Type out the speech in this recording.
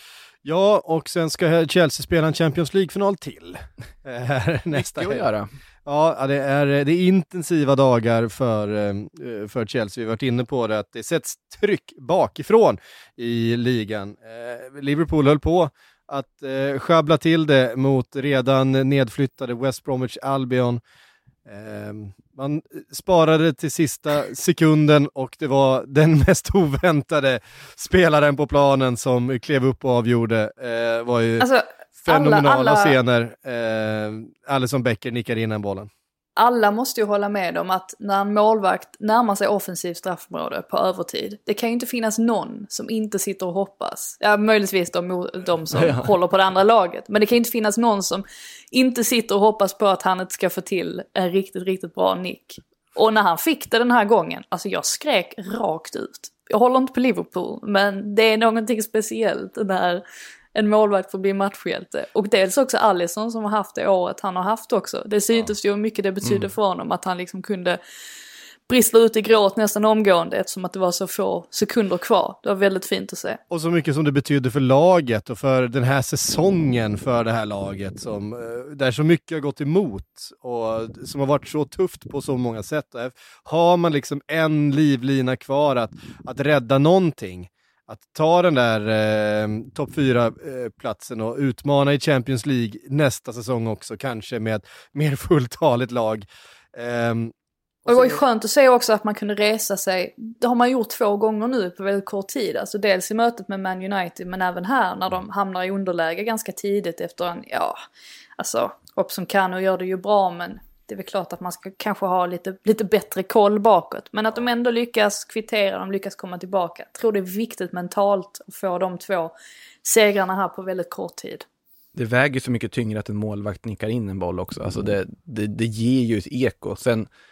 Ja, och sen ska Chelsea spela en Champions League-final till. Eh, nästa Mycket att göra. Ja, det är, det är intensiva dagar för, eh, för Chelsea. Vi har varit inne på det, att det sätts tryck bakifrån i ligan. Eh, Liverpool höll på att eh, sjabbla till det mot redan nedflyttade West Bromwich Albion. Man sparade till sista sekunden och det var den mest oväntade spelaren på planen som klev upp och avgjorde. Det var ju alltså, fenomenala alla, alla... scener. Eh, Alison Becker nickar in den bollen alla måste ju hålla med om att när en målvakt närmar sig offensivt straffområde på övertid, det kan ju inte finnas någon som inte sitter och hoppas. Ja, möjligtvis de, de som ja. håller på det andra laget. Men det kan ju inte finnas någon som inte sitter och hoppas på att han inte ska få till en riktigt, riktigt bra nick. Och när han fick det den här gången, alltså jag skrek rakt ut. Jag håller inte på Liverpool, men det är någonting speciellt när en målvakt får bli matchhjälte. Och dels också Allison som har haft det året han har haft också. Det syntes ju hur mycket det betydde mm. för honom att han liksom kunde bristla ut i gråt nästan omgående eftersom att det var så få sekunder kvar. Det var väldigt fint att se. Och så mycket som det betydde för laget och för den här säsongen för det här laget som, eh, där så mycket har gått emot och som har varit så tufft på så många sätt. Har man liksom en livlina kvar att, att rädda någonting att ta den där eh, topp 4-platsen eh, och utmana i Champions League nästa säsong också, kanske med ett mer fulltaligt lag. Eh, och det var ju skönt att se också att man kunde resa sig. Det har man gjort två gånger nu på väldigt kort tid. Alltså dels i mötet med Man United men även här när de hamnar i underläge ganska tidigt efter en, ja, alltså Robson Kano gör det ju bra men det är väl klart att man ska kanske ha lite, lite bättre koll bakåt. Men att de ändå lyckas kvittera, de lyckas komma tillbaka. Jag tror det är viktigt mentalt att få de två segrarna här på väldigt kort tid. Det väger så mycket tyngre att en målvakt nickar in en boll också. Alltså det, det, det ger ju ett eko. Sen